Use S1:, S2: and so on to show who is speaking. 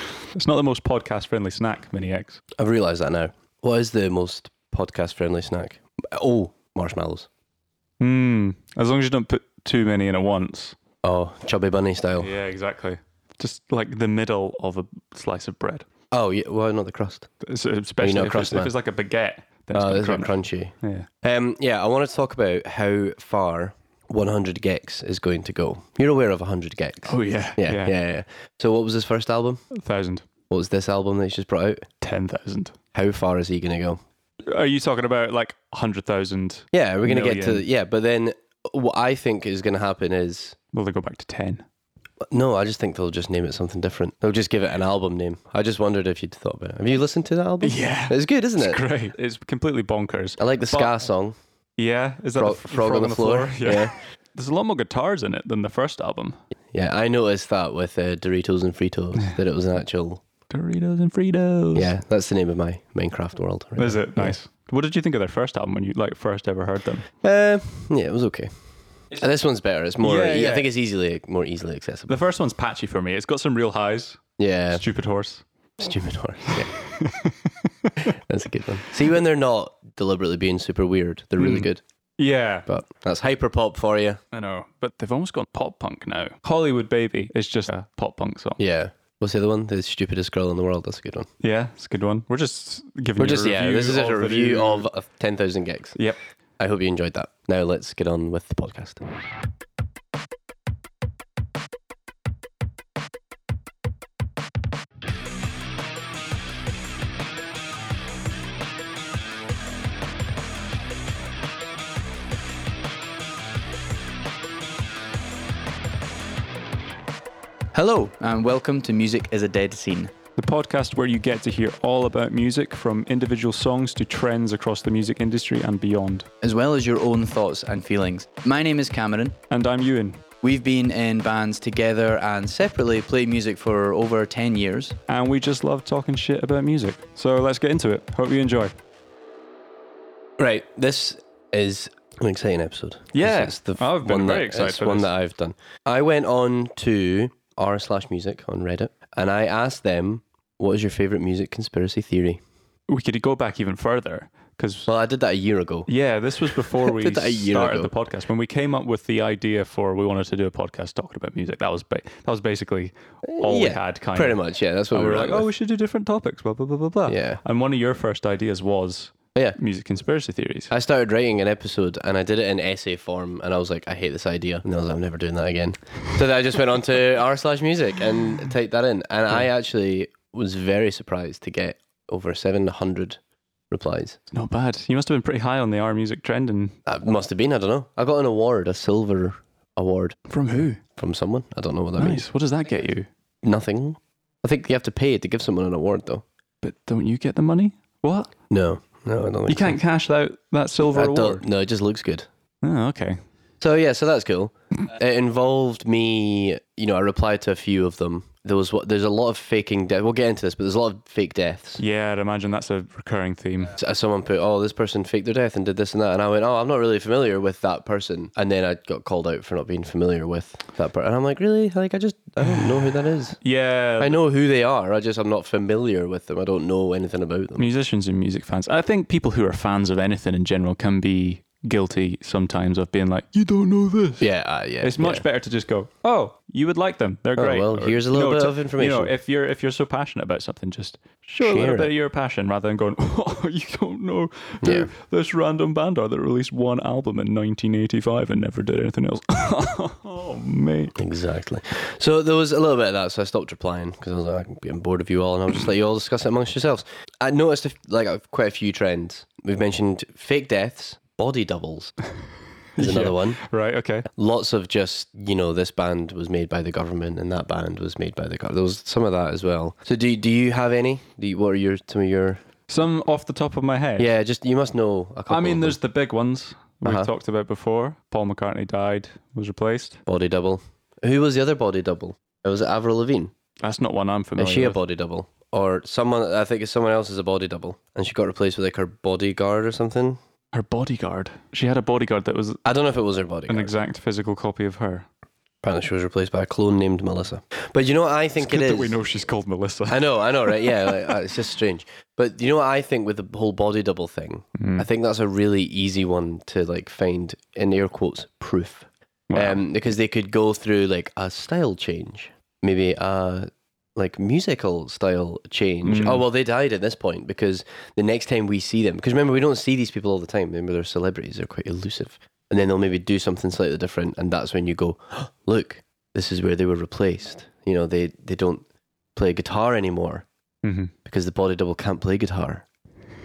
S1: It's not the most podcast friendly snack, Mini X.
S2: I've realised that now. What is the most podcast friendly snack? Oh, marshmallows.
S1: Hmm. As long as you don't put too many in at once.
S2: Oh, chubby bunny style.
S1: Yeah, exactly. Just like the middle of a slice of bread.
S2: Oh, yeah. Well, not the crust.
S1: So especially
S2: not
S1: if,
S2: crust
S1: it's, if
S2: man.
S1: it's like a baguette, then it's
S2: Oh,
S1: got
S2: it's not
S1: crunch.
S2: crunchy.
S1: Yeah.
S2: Um, yeah, I want to talk about how far 100 Gex is going to go. You're aware of 100 Gex.
S1: Oh yeah.
S2: yeah, yeah, yeah, So, what was his first album?
S1: Thousand.
S2: What was this album that he's just brought out?
S1: Ten thousand.
S2: How far is he going to go?
S1: Are you talking about like hundred thousand?
S2: Yeah, we're going to get to
S1: Million.
S2: yeah, but then what I think is going to happen is
S1: Will they go back to ten?
S2: no, I just think they'll just name it something different. They'll just give it an album name. I just wondered if you'd thought about it. Have you listened to that album?
S1: Yeah.
S2: It's good, isn't it?
S1: Great. It's completely bonkers.
S2: I like the ska song,
S1: Yeah. Is that
S2: Frog,
S1: the f-
S2: Frog on the, floor.
S1: yeah.
S2: yeah.
S1: There's a lot more guitars in it than the first album.
S2: Yeah, I noticed that with uh, Doritos and Fritos that it was an actual.
S1: Doritos and Fritos.
S2: Yeah, that's the name of my Minecraft world. right
S1: Is it
S2: Yeah.
S1: nice? What did you think of their first album when you like first ever heard them?
S2: Uh, yeah, it was okay. Uh, this one's better. It's more.
S1: Yeah,
S2: e-
S1: yeah.
S2: I think it's easily more easily accessible.
S1: The first one's patchy for me. It's got some real highs.
S2: Yeah,
S1: Stupid horse.
S2: stupid horse. Yeah. that's a good one. See, when they're not deliberately being super weird, they're really
S1: Mm.
S2: good.
S1: Yeah,
S2: But that's hyper pop for you.
S1: I know. But they've almost gone pop punk now. Hollywood Baby is just a pop punk song.
S2: Yeah. What's the other one? The stupidest girl in the world. That's a good one.
S1: Yeah, it's a good one. We're just giving
S2: We're
S1: you
S2: just
S1: a
S2: yeah.
S1: review
S2: This is
S1: of
S2: just a
S1: the
S2: review
S1: new-
S2: of of ten thousand gigs.
S1: Yep.
S2: I hope you enjoyed that. Now let's get on with the podcast. Hello.
S3: And welcome to Music is a Dead Scene.
S1: The podcast where you get to hear all about music from individual songs to trends across the music industry and beyond.
S3: as well as your own thoughts and feelings. My name is Cameron.
S1: And I'm Ewan,
S3: We've been in bands together and separately play music for over 10 years.
S1: and we just love talking shit about music. So let's get into it. Hope you enjoy.
S2: Right, this is an exciting episode.
S1: Yeah,
S2: This is the
S1: I've been
S2: one
S1: very
S2: that,
S1: excited
S2: It's
S1: for
S2: one
S1: this.
S2: that I've done. I went on to r slash music on Reddit, and I asked them, "What is your favorite music conspiracy theory?"
S1: We could go back even further because
S2: Well, I did that a year ago.
S1: Yeah, this was before we
S2: Did that a year
S1: started
S2: ago.
S1: the podcast. When we came up with the idea for we wanted to do a podcast talking about music, that was ba- that was basically all we
S2: Uh, yeah,
S1: had. Kind
S2: Pretty
S1: of,
S2: much, yeah. That's what
S1: and we were like,
S2: at
S1: oh,
S2: with.
S1: we should do different topics, blah blah blah blah blah.
S2: Yeah.
S1: And one of your first ideas was
S2: yeah.
S1: music conspiracy theories.
S2: I started writing an episode and I did it in essay form and I was like, I hate this idea. And I was like, I'm never doing that again. So then I just went on to r slash music and typed that in. And
S1: Hmm.
S2: I actually was very surprised to get over 700 replies.
S1: It's Not bad. You must have been pretty high on the R music trend, and
S2: That must have been, I don't know. I got an award, a silver award
S1: from who?
S2: from someone. I don't know what that means.
S1: Nice. What does that get you?
S2: Nothing. I think you have to pay to give someone an award, though.
S1: But don't you get the money? What?
S2: No, no, I don't think
S1: You can't cash out that
S2: so.
S1: silver
S2: I
S1: award.
S2: don't, no, it just looks good.
S1: Oh, okay.
S2: So yeah, so that's cool. It involved me, you know, I replied to a few of them. There was what there's a lot of faking death. We'll get into this, but there's a lot of fake deaths.
S1: Yeah, I'd imagine that's a recurring theme.
S2: So- Someone put, "Oh, this person faked their death and did this and that," and I went, "Oh, I'm not really familiar with that person." And then I got called out for not being familiar with that person, and I'm like, "Really? Like, I just I don't know who that is.
S1: Yeah,
S2: I know who they are. I just I'm not familiar with them. I don't know anything about them."
S1: musicians and music fans. I think people who are fans of anything in general can be guilty sometimes of being like, you don't know this.
S2: Yeah, uh, yeah.
S1: It's much
S2: yeah.
S1: better to just go, oh, you would like them. They're
S2: Oh,
S1: great.
S2: well, here's a little bit
S1: to-
S2: of information.
S1: You know, if you're if you're so passionate about something, just show a
S2: Share
S1: little bit
S2: it.
S1: of your passion rather than going, oh, you don't know who
S2: Yeah.
S1: this random band are that released one album in 1985 and never did anything else. oh, mate.
S2: Exactly. So there was a little bit of that, so I stopped replying because I was like, I'm getting bored of you all, and I'll just let you all discuss it amongst yourselves. I noticed a f- like a, quite a few trends. We've mentioned fake deaths, body doubles is another
S1: Yeah.
S2: one.
S1: Right, okay.
S2: Lots of just you know this band was made by the government and that band was made by the government. There was some of that as well. So do do you have any? Do you, what are your some of your?
S1: Some off the top of my head.
S2: Yeah, just you must know a couple.
S1: I
S2: of
S1: mean,
S2: them.
S1: there's the big ones we've
S2: Uh-huh.
S1: talked about before. Paul McCartney died, was replaced.
S2: body double. Who was the other body double? It was Avril Lavigne.
S1: That's not one I'm familiar
S2: Is she a
S1: with.
S2: body double? Or someone, I think it's someone else is a body double. And she got replaced with like her bodyguard or something.
S1: her bodyguard. She had a bodyguard that was
S2: I don't know if it was her
S1: an
S2: bodyguard.
S1: exact physical copy of her.
S2: Apparently, she was replaced by a clone named Melissa. But you know what I think
S1: Good
S2: it is.
S1: that we know she's called Melissa.
S2: I know, I know, right? Yeah, like, uh, it's just strange. But you know what I think with the whole body double thing?
S1: Hmm.
S2: I think that's a really easy one to like find in air quotes proof,
S1: Wow.
S2: um, because they could go through like a style change, maybe a like musical style change. Oh well, they died at this point because the next time we see them, because remember we don't see these people all the time. Remember they're celebrities; they're quite elusive, and then they'll maybe do something slightly different, and that's when you go, look, this is where they were replaced. You know, they they don't play guitar anymore
S1: Mhm.
S2: because the body double can't play guitar.